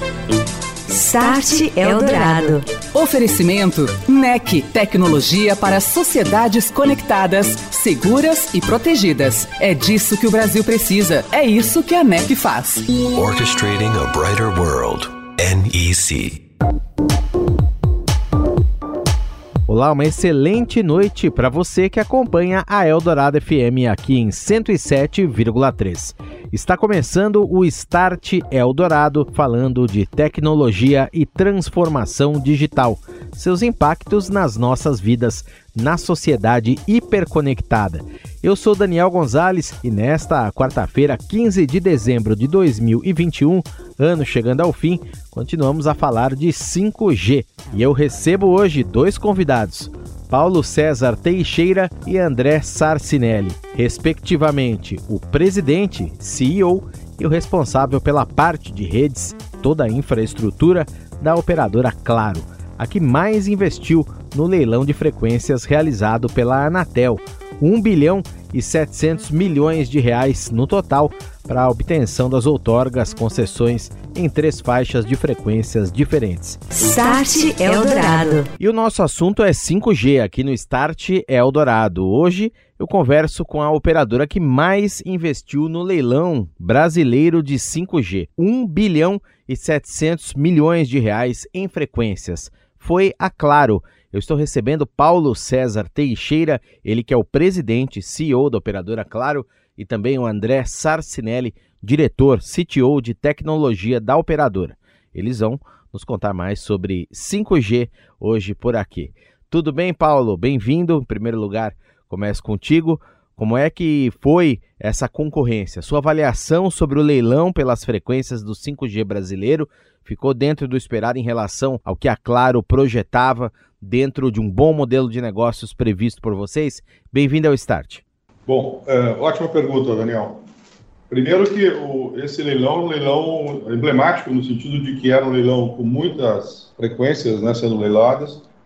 Start Eldorado. Oferecimento NEC, tecnologia para sociedades conectadas, seguras e protegidas. É disso que o Brasil precisa. É isso que a NEC faz. Orchestrating a brighter world. NEC. Olá, uma excelente noite para você que acompanha a Eldorado FM aqui em 107,3. Está começando o Start Eldorado falando de tecnologia e transformação digital, seus impactos nas nossas vidas, na sociedade hiperconectada. Eu sou Daniel Gonzalez e nesta quarta-feira, 15 de dezembro de 2021, ano chegando ao fim, continuamos a falar de 5G. E eu recebo hoje dois convidados. Paulo César Teixeira e André Sarcinelli, respectivamente o presidente, CEO e o responsável pela parte de redes, toda a infraestrutura da operadora Claro, a que mais investiu no leilão de frequências realizado pela Anatel, 1 bilhão e 700 milhões de reais no total para a obtenção das outorgas concessões em três faixas de frequências diferentes. Start Eldorado. E o nosso assunto é 5G aqui no Start Eldorado. Hoje eu converso com a operadora que mais investiu no leilão brasileiro de 5G, 1 bilhão e 700 milhões de reais em frequências. Foi a Claro. Eu estou recebendo Paulo César Teixeira, ele que é o presidente, CEO da operadora Claro, e também o André Sarcinelli, diretor, CTO de tecnologia da operadora. Eles vão nos contar mais sobre 5G hoje por aqui. Tudo bem, Paulo? Bem-vindo. Em primeiro lugar, começo contigo. Como é que foi essa concorrência? Sua avaliação sobre o leilão pelas frequências do 5G brasileiro ficou dentro do esperado em relação ao que a Claro projetava dentro de um bom modelo de negócios previsto por vocês? Bem-vindo ao Start. Bom, é, ótima pergunta, Daniel. Primeiro que o, esse leilão é um leilão emblemático no sentido de que era um leilão com muitas frequências né, sendo leiladas,